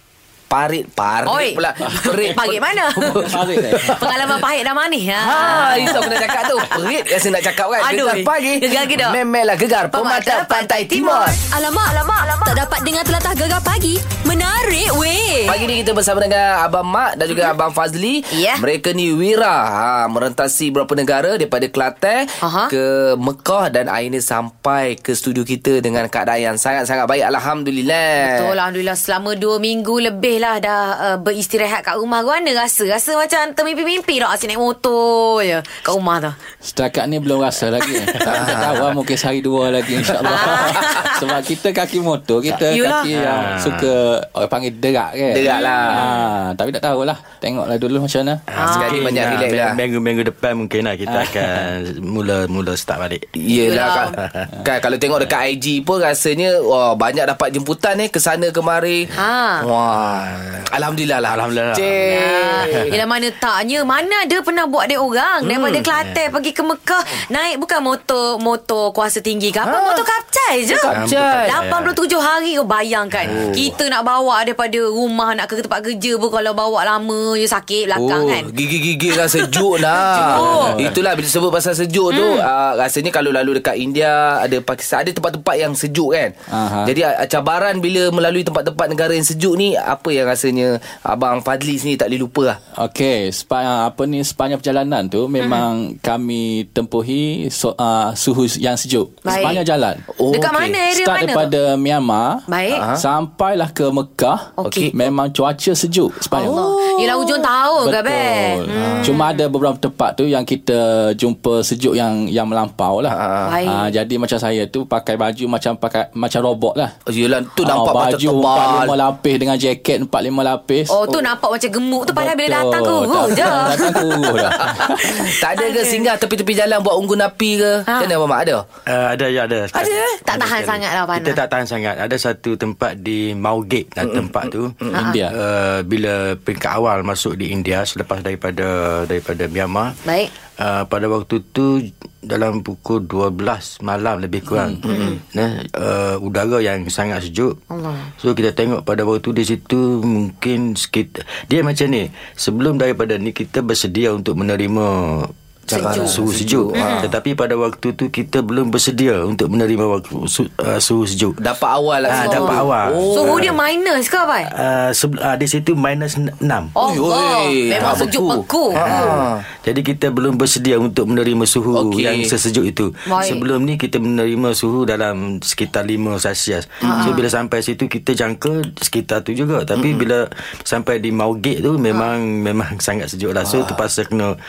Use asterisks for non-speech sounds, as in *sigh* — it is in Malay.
parit parit Oi. pula. Parit. Parit *laughs* mana? Parit, eh? Pengalaman pahit dan manis ha. Ha, risau kena cakap tu. Perit rasa nak cakap kan. Aduh. Gegar pagi. Gegar gedor. Memelah gegar pemata pantai timur. Alamak, alamak, alamak. Tak dapat dengar telatah gegar pagi. Menarik weh. Pagi ni kita bersama dengan Abang Mak dan juga Abang Fazli. Mhm. Ya. Mereka ni wira. Ha, merentasi berapa negara daripada Kelantan Aha. ke Mekah dan akhirnya sampai ke studio kita dengan keadaan yang sangat-sangat baik. Alhamdulillah. Betul Alhamdulillah Selama dua minggu lebih lah Dah uh, beristirahat kat rumah Kau mana rasa? Rasa macam termimpi-mimpi lah Asyik naik motor je Kat rumah tu Setakat ni belum rasa lagi. tak Ah. tak tahu lah, mungkin sehari dua lagi insyaAllah. *laughs* Sebab kita kaki motor, kita Yulah. Yulah. kaki yang suka orang panggil derak kan. Ah. Derak lah. Ha, tapi tak tahulah. Tengoklah dulu macam mana. Ah, Sekali mungkin, banyak ah, relax lah. Minggu-minggu depan mungkin lah Kita akan Mula-mula start balik Yelah kan, kan kalau tengok dekat IG pun rasanya wah banyak dapat jemputan ni eh, ke sana kemari. Ha. Wah. Alhamdulillah lah. Alhamdulillah. Cik. Yelah mana taknya Mana ada pernah buat dia orang Daripada Kelantan Pergi ke Mekah Naik bukan motor Motor kuasa tinggi ke apa Ha. Motor kapcai je Kapcai. 87 hari kau bayangkan Kita nak bawa daripada rumah Nak ke tempat kerja pun Kalau bawa lama je sakit belakang kan Gigi-gigi lah Oh, sejuk lah Itulah bila sebut pasal sejuk tu uh, Rasanya kalau lalu dekat India Ada Pakistan Ada tempat-tempat yang sejuk kan Aha. Jadi uh, cabaran bila melalui tempat-tempat negara yang sejuk ni Apa yang rasanya Abang Fadli sini tak boleh lupa lah Okey, sepa, apa ni sepanjang perjalanan tu memang Mhm. kami tempuhi so, uh, suhu yang sejuk. Baik. Sepanjang jalan. Oh, Dekat okey. mana area Start mana daripada Myanmar. Baik. Ha? Sampailah ke Mekah. Okey. Memang cuaca sejuk sepanjang. Oh. Yelah hujung tahun ke Hmm. Ben Betul. Ah. Cuma ada beberapa tempat tu yang kita jumpa sejuk yang yang melampau lah. Baik. Ah, jadi macam saya tu pakai baju macam pakai macam robot lah. Oh, Yelah tu Ah, nampak macam baju lah. tebal 45 lapis dengan jaket 45 lapis. Oh, tu nampak macam gemuk tu Padahal bila Betul. datang kurus je Datang datang kurus *laughs* dah. *laughs* Tak ada ke singgah tepi-tepi jalan Buat unggun api ke Macam mana Abang Mak ada? Uh, ada ya ada. Sekali. eh? Tak tahan sekali. sangat lah, panas. Kita tak tahan sangat. Ada satu tempat di Mauge lah tempat tu. India. Uh, bila peringkat awal masuk di India selepas daripada daripada Myanmar. Baik. Uh, pada waktu tu dalam pukul 12 malam lebih kurang. Hmm. Nah, uh, udara yang sangat sejuk. Allah. So kita tengok pada waktu di situ mungkin sekitar dia macam ni. Sebelum daripada ni kita bersedia untuk menerima Sejuk. Suhu sejuk ha. Tetapi pada waktu tu Kita belum bersedia Untuk menerima waktu, su, uh, suhu sejuk Dapat awal lah Ah, semua dapat tu. awal. Ah, oh. Suhu dia minus ke Abai? uh, sebel, uh, Di situ minus 6 Allah oi, Memang tak sejuk beku beku. Ha. Ah. Jadi kita belum bersedia untuk menerima suhu Okey. okay. yang sesejuk itu. Baik. Sebelum ni kita menerima suhu dalam sekitar 5 Celsius. So bila sampai situ kita jangka sekitar tu juga. Tapi bila sampai di Mauget tu memang memang *laughs* sangat sejuk lah. So terpaksa kena